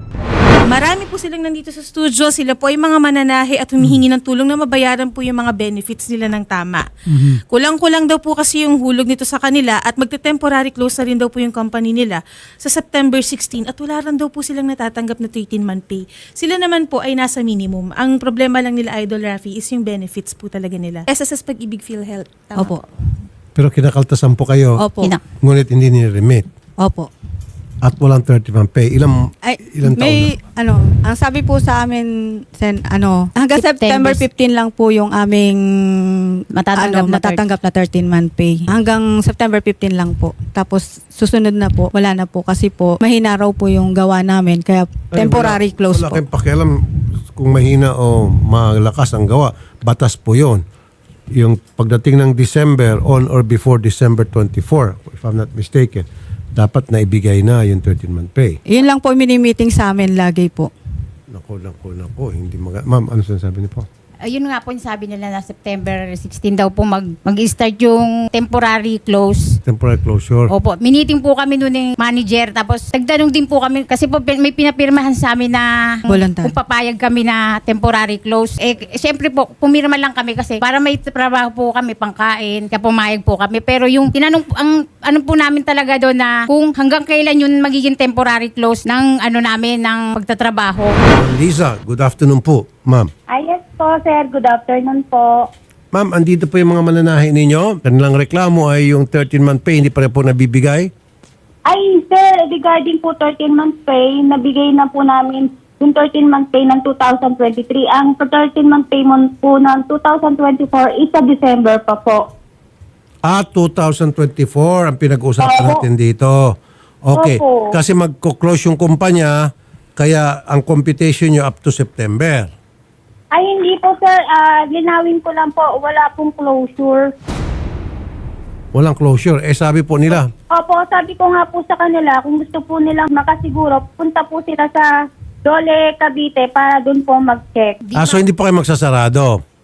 Marami po silang nandito sa studio. Sila po ay mga mananahi at humihingi ng tulong na mabayaran po yung mga benefits nila ng tama. Kulang-kulang daw po kasi yung hulog nito sa kanila at magte-temporary close na rin daw po yung company nila sa September 16 at wala rin daw po silang natatanggap na 13-month pay. Sila naman po ay nasa minimum. Ang problema lang nila, Idol Rafi, is yung benefits po talaga nila. SSS Pag-ibig PhilHealth. Tama Opo. po. Pero kinakaltasan po kayo. Opo. Ina- Ngunit hindi ni-remit. Opo. At walang 30 man pay. Ilang, Ay, ilang taon may, ano, ang sabi po sa amin, sen, ano, hanggang September. September 15 lang po yung aming Matatanggap ano, na matatanggap na 13 month pay. Hanggang September 15 lang po. Tapos susunod na po, wala na po kasi po mahina raw po yung gawa namin kaya Ay, temporary wala, close wala po. kayong pakialam kung mahina o malakas ang gawa. Batas po yon Yung pagdating ng December, on or before December 24, if I'm not mistaken, dapat na ibigay na yung 13-month pay. Yun lang po mini-meeting sa amin lagi po. Naku, naku, naku. Hindi maga- Ma'am, ano sinasabi niyo po? Ayun nga po yung sabi nila na September 16 daw po mag, mag-start yung temporary close. Temporary closure. Opo, miniting po kami noon ng manager tapos nagtanong din po kami kasi po pin- may pinapirmahan sa amin na Voluntary. kung papayag kami na temporary close. Eh siyempre po pumirma lang kami kasi para may trabaho po kami pangkain, kaya pumayag po kami. Pero yung tinanong ang ano po namin talaga doon na kung hanggang kailan yun magiging temporary close ng ano namin ng pagtatrabaho. Ma'am Liza, good afternoon po. Ma'am. Ah, yes po, sir. Good afternoon po. Ma'am, andito po yung mga mananahi ninyo. Kanilang reklamo ay yung 13-month pay, hindi pa rin po nabibigay. Ay, sir, regarding po 13-month pay, nabigay na po namin yung 13-month pay ng 2023. Ang 13-month payment po ng 2024 is sa December pa po. Ah, 2024 ang pinag-uusapan Opo. natin dito. Okay. Opo. Kasi magko-close yung kumpanya, kaya ang computation nyo up to September. Ay, hindi po, sir. Ah, linawin ko lang po, wala pong closure. Walang closure. Eh sabi po nila, Opo, sabi ko nga po sa kanila, kung gusto po nilang makasiguro, punta po sila sa Dole, Cavite para doon po mag-check. ah, so hindi po kayo magsasarado.